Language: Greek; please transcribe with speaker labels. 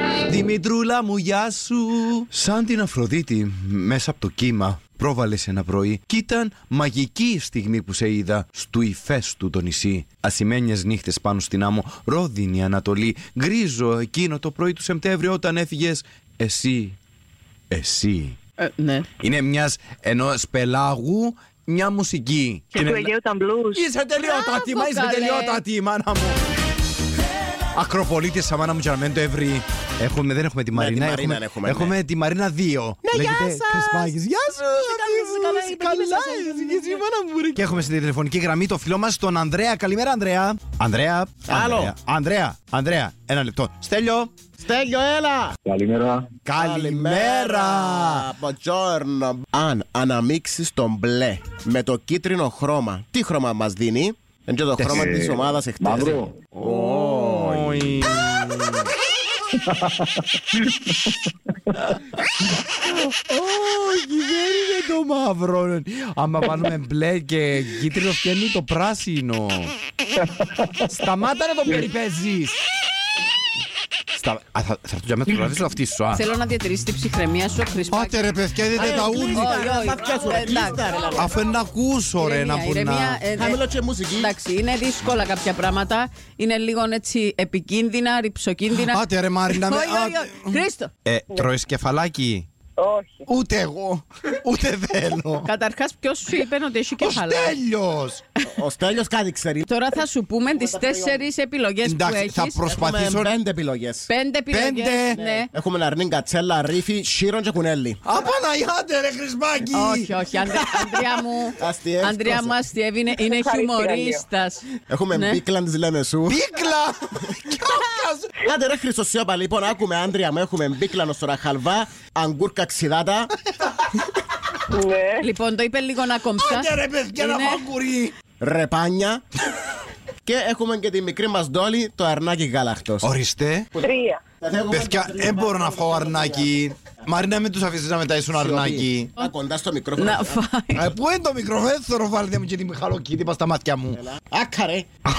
Speaker 1: Δημητρούλα μου, γεια σου.
Speaker 2: Σαν την Αφροδίτη μέσα από το κύμα πρόβαλε ένα πρωί και ήταν μαγική η στιγμή που σε είδα στου ηφαίστου το νησί. Ασημένιες νύχτες πάνω στην άμμο, ρόδινη Ανατολή, γκρίζο εκείνο το πρωί του Σεπτέμβρη όταν έφυγες εσύ, εσύ.
Speaker 3: Ε, ναι.
Speaker 2: Είναι μιας ενός πελάγου μια μουσική.
Speaker 4: Και του Αιγαίου ήταν blues.
Speaker 2: Είσαι τελειότατη, μα
Speaker 3: Μπράβο,
Speaker 2: είσαι
Speaker 3: καλέ.
Speaker 2: τελειότατη, μάνα μου. Ακροπολίτη, αμάνα μου, Τζαρμέντο Εύρη. Έχουμε, δεν έχουμε τη
Speaker 1: Ναι, τη
Speaker 2: Μαρίνα.
Speaker 1: Μαρίνα
Speaker 2: έχουμε,
Speaker 1: έχουμε,
Speaker 2: έχουμε τη Μαρίνα 2. Ναι,
Speaker 3: γεια σας. Ε,
Speaker 2: Γεια σου,
Speaker 3: καλά,
Speaker 2: Αντίγους,
Speaker 3: είναι
Speaker 2: καλά,
Speaker 3: παιδί σας,
Speaker 2: είσαι,
Speaker 3: είναι,
Speaker 2: εσύ,
Speaker 3: ναι.
Speaker 2: μάνα μου, ρε. Και έχουμε στην τηλεφωνική γραμμή το φίλο μα τον Ανδρέα. Καλημέρα, Ανδρέα. Ανδρέα.
Speaker 1: Άλλο.
Speaker 2: Ανδρέα, Ανδρέα, Ανδρέα. Ένα λεπτό. Στέλιο.
Speaker 1: Στέλιο, έλα.
Speaker 5: Καλημέρα.
Speaker 2: Καλημέρα.
Speaker 1: Buongiorno. Αν αναμίξεις τον μπλε με το κίτρινο χρώμα, τι χρώμα μας δίνει. Είναι και το χρώμα
Speaker 5: Ε,
Speaker 1: της ομάδας εχθές.
Speaker 5: Μαύρο.
Speaker 2: Όχι. Όχι, δεν είναι το μαύρο. Άμα βάλουμε μπλε και κίτρινο φτιάχνει το πράσινο. Σταμάτα να το περιπέζεις. Στα... Α, θα, θα έρθω για μένα το βράδυ, θα αυτή σου. α.
Speaker 3: Θέλω να διατηρήσει την ψυχραιμία σου, Χρυσπάκη.
Speaker 2: Πάτε ρε παιδιά, δείτε
Speaker 1: Ε,
Speaker 2: τα ούλη.
Speaker 3: Ε, Όχι, όχι.
Speaker 1: Θα πιάσω, ρε,
Speaker 3: Ε, εντάξει.
Speaker 1: κλείστα, ρε, λαλό.
Speaker 2: Αφού είναι να ακούσω ρε να
Speaker 3: Ηρεμία, ηρεμία,
Speaker 2: πουνά.
Speaker 3: ε, ε,
Speaker 1: Χαμηλό και μουσική.
Speaker 3: Εντάξει, είναι δύσκολα κάποια πράγματα. Είναι λίγο έτσι επικίνδυνα, ρηψοκίνδυνα.
Speaker 2: Πάτε ρε Μαρίνα. με-
Speaker 3: Όχι, όχι, όχι. Χρήστο,
Speaker 2: Ε, τρώεις κεφαλάκι.
Speaker 4: Όχι.
Speaker 2: Ούτε εγώ, ούτε θέλω.
Speaker 3: καταρχά, ποιο σου είπε ότι έχει
Speaker 2: Ο
Speaker 3: κεφαλά.
Speaker 2: Στέλιος!
Speaker 1: Ο Στέλιος κάτι ξέρει.
Speaker 3: Τώρα θα σου πούμε τι τέσσερι επιλογέ που
Speaker 2: Εντάξει, θα
Speaker 3: έχει.
Speaker 2: προσπαθήσω.
Speaker 1: Έχουμε πέντε επιλογές.
Speaker 3: Πέντε επιλογές,
Speaker 2: Πέντε.
Speaker 3: Ναι.
Speaker 1: Έχουμε Ναρνίν, Κατσέλα, Ρίφη, Σύρον και Κουνέλη.
Speaker 2: Απαναγιάτε ρε Χρυσμάκη!
Speaker 3: Όχι, όχι. Ανδρέ- Ανδρέα μου,
Speaker 1: Αστιεύτηκα.
Speaker 3: Ανδρέα μου, αστιεύει, είναι, είναι
Speaker 4: Ευχαριστώ,
Speaker 3: χιουμορίστας.
Speaker 1: Έχουμε
Speaker 3: Ναι.
Speaker 1: Μπίκλαν της Λέμεσου.
Speaker 2: Πίκλα! Κιόκας!
Speaker 1: Άντε ρε Χρυσοσιόπα λοιπόν, άκουμε άντρια μου, έχουμε μπίκλανο στο ραχαλβά, αγκούρκα ξυδάτα.
Speaker 4: Ναι.
Speaker 3: Λοιπόν, το είπε λίγο να κομψά.
Speaker 2: Άντε ρε παιδιά να
Speaker 3: Είναι-
Speaker 2: μαγκουρί!
Speaker 1: ρεπάνια. και έχουμε και τη μικρή μα ντόλη, το αρνάκι γάλακτο.
Speaker 2: Ορίστε,
Speaker 4: Τρία.
Speaker 2: παιδιά, δεν μπορώ να φάω αρνάκι. Μαρίνα, μην τους αφήσεις να μεταίσουν αρνάκι.
Speaker 1: Α, κοντά στο μικρόφωνο.
Speaker 3: Να φάει.
Speaker 2: Ε, Πού είναι το μικρόφωνο, βάλτε μου και τη Μιχαλοκίτη, είπα στα μάτια μου.
Speaker 1: Άκαρε.